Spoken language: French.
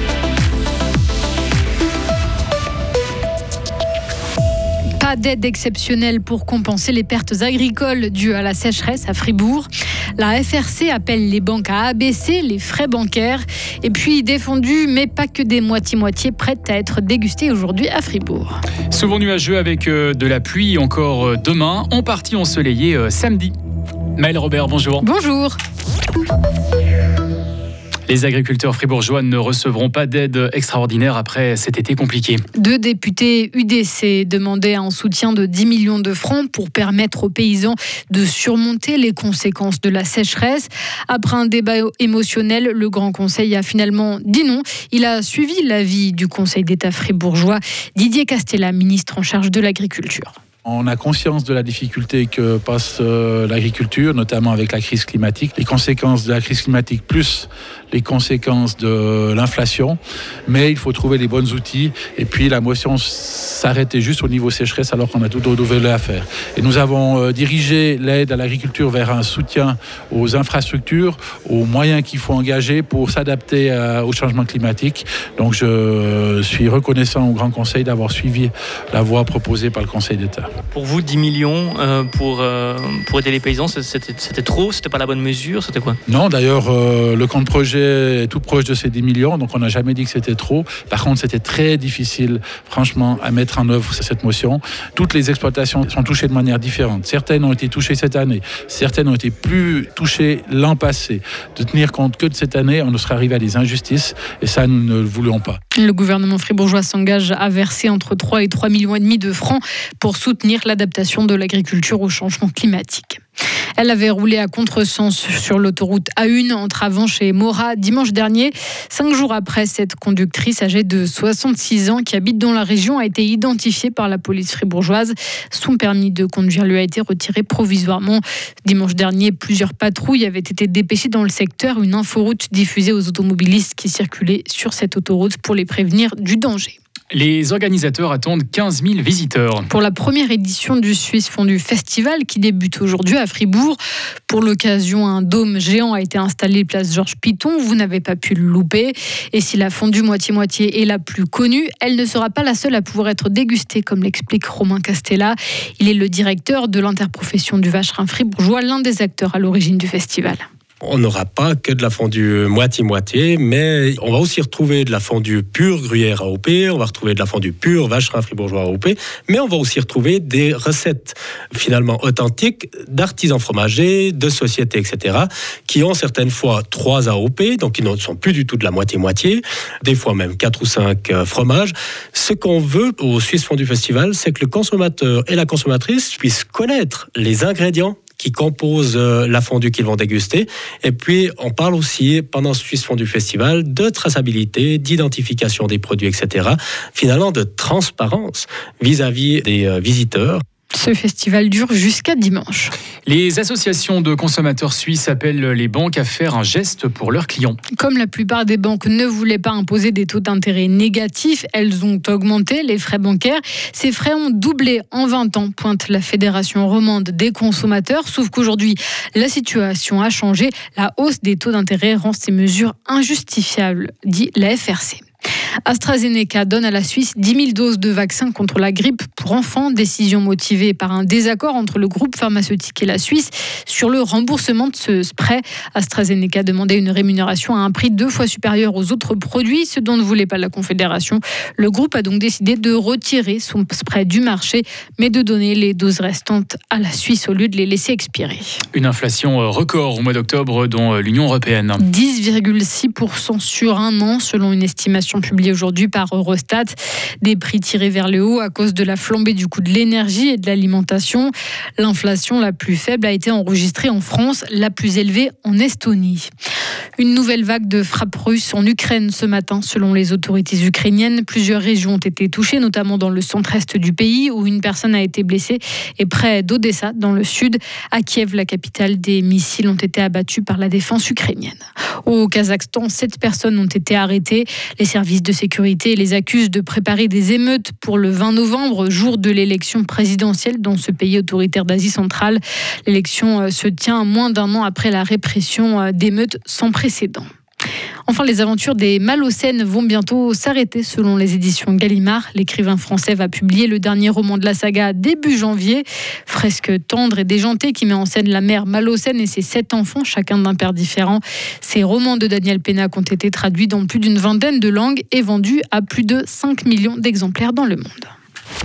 Pas d'aide exceptionnelle pour compenser les pertes agricoles dues à la sécheresse à Fribourg. La FRC appelle les banques à abaisser les frais bancaires. Et puis défendu, mais pas que des moitiés-moitiés prêtes à être dégustées aujourd'hui à Fribourg. Souvent nuageux avec euh, de la pluie encore euh, demain, en partie ensoleillé euh, samedi. Maël Robert, bonjour. Bonjour. Les agriculteurs fribourgeois ne recevront pas d'aide extraordinaire après cet été compliqué. Deux députés UDC demandaient un soutien de 10 millions de francs pour permettre aux paysans de surmonter les conséquences de la sécheresse. Après un débat émotionnel, le Grand Conseil a finalement dit non. Il a suivi l'avis du Conseil d'État fribourgeois. Didier Castella, ministre en charge de l'agriculture. On a conscience de la difficulté que passe euh, l'agriculture, notamment avec la crise climatique, les conséquences de la crise climatique plus les conséquences de l'inflation. Mais il faut trouver les bons outils. Et puis la motion s'arrêtait juste au niveau sécheresse alors qu'on a tout d'autres à faire. Et nous avons euh, dirigé l'aide à l'agriculture vers un soutien aux infrastructures, aux moyens qu'il faut engager pour s'adapter euh, au changement climatique. Donc je suis reconnaissant au Grand Conseil d'avoir suivi la voie proposée par le Conseil d'État. Pour vous, 10 millions euh, pour, euh, pour aider les paysans, c'était trop? C'était pas la bonne mesure? C'était quoi? Non, d'ailleurs, euh, le compte projet est tout proche de ces 10 millions, donc on n'a jamais dit que c'était trop. Par contre, c'était très difficile, franchement, à mettre en œuvre cette motion. Toutes les exploitations sont touchées de manière différente. Certaines ont été touchées cette année, certaines ont été plus touchées l'an passé. De tenir compte que de cette année, on ne serait arrivé à des injustices, et ça, nous ne le voulons pas. Le gouvernement fribourgeois s'engage à verser entre 3 et 3 millions et demi de francs pour soutenir l'adaptation de l'agriculture au changement climatique. Elle avait roulé à contresens sur l'autoroute A1 entre Avanche et Mora dimanche dernier. Cinq jours après, cette conductrice âgée de 66 ans qui habite dans la région a été identifiée par la police fribourgeoise. Son permis de conduire lui a été retiré provisoirement. Dimanche dernier, plusieurs patrouilles avaient été dépêchées dans le secteur. Une inforoute diffusée aux automobilistes qui circulaient sur cette autoroute pour les prévenir du danger. Les organisateurs attendent 15 000 visiteurs. Pour la première édition du Suisse Fondu Festival qui débute aujourd'hui à Fribourg, pour l'occasion, un dôme géant a été installé place Georges Piton. Vous n'avez pas pu le louper. Et si la fondue moitié-moitié est la plus connue, elle ne sera pas la seule à pouvoir être dégustée, comme l'explique Romain Castella. Il est le directeur de l'interprofession du vacherin fribourgeois, l'un des acteurs à l'origine du festival on n'aura pas que de la fondue moitié-moitié, mais on va aussi retrouver de la fondue pure gruyère AOP, on va retrouver de la fondue pure vacherin fribourgeois AOP, mais on va aussi retrouver des recettes finalement authentiques d'artisans fromagers, de sociétés, etc., qui ont certaines fois trois AOP, donc qui ne sont plus du tout de la moitié-moitié, des fois même quatre ou cinq euh, fromages. Ce qu'on veut au Suisse Fondue Festival, c'est que le consommateur et la consommatrice puissent connaître les ingrédients qui composent euh, la fondue qu'ils vont déguster. Et puis, on parle aussi, pendant ce Suisse Fondue Festival, de traçabilité, d'identification des produits, etc. Finalement, de transparence vis-à-vis des euh, visiteurs. Ce festival dure jusqu'à dimanche. Les associations de consommateurs suisses appellent les banques à faire un geste pour leurs clients. Comme la plupart des banques ne voulaient pas imposer des taux d'intérêt négatifs, elles ont augmenté les frais bancaires. Ces frais ont doublé en 20 ans, pointe la Fédération romande des consommateurs. Sauf qu'aujourd'hui, la situation a changé. La hausse des taux d'intérêt rend ces mesures injustifiables, dit la FRC. AstraZeneca donne à la Suisse 10 000 doses de vaccins contre la grippe pour enfants, décision motivée par un désaccord entre le groupe pharmaceutique et la Suisse sur le remboursement de ce spray. AstraZeneca demandait une rémunération à un prix deux fois supérieur aux autres produits, ce dont ne voulait pas la Confédération. Le groupe a donc décidé de retirer son spray du marché, mais de donner les doses restantes à la Suisse au lieu de les laisser expirer. Une inflation euh, record au mois d'octobre dans euh, l'Union européenne. 10,6% sur un an, selon une estimation publiée aujourd'hui par Eurostat. Des prix tirés vers le haut à cause de la flambée du coût de l'énergie et de l'alimentation. L'inflation la plus faible a été enregistrée en France, la plus élevée en Estonie. Une nouvelle vague de frappes russes en Ukraine ce matin, selon les autorités ukrainiennes. Plusieurs régions ont été touchées, notamment dans le centre-est du pays, où une personne a été blessée, et près d'Odessa, dans le sud. À Kiev, la capitale, des missiles ont été abattus par la défense ukrainienne. Au Kazakhstan, sept personnes ont été arrêtées. Les services de sécurité les accusent de préparer des émeutes pour le 20 novembre, jour de l'élection présidentielle dans ce pays autoritaire d'Asie centrale. L'élection euh, se tient moins d'un an après la répression euh, d'émeutes sans précédent. Enfin, les aventures des Malocènes vont bientôt s'arrêter selon les éditions Gallimard. L'écrivain français va publier le dernier roman de la saga début janvier. Fresque tendre et déjantée qui met en scène la mère Malocène et ses sept enfants, chacun d'un père différent. Ces romans de Daniel Pénac ont été traduits dans plus d'une vingtaine de langues et vendus à plus de 5 millions d'exemplaires dans le monde.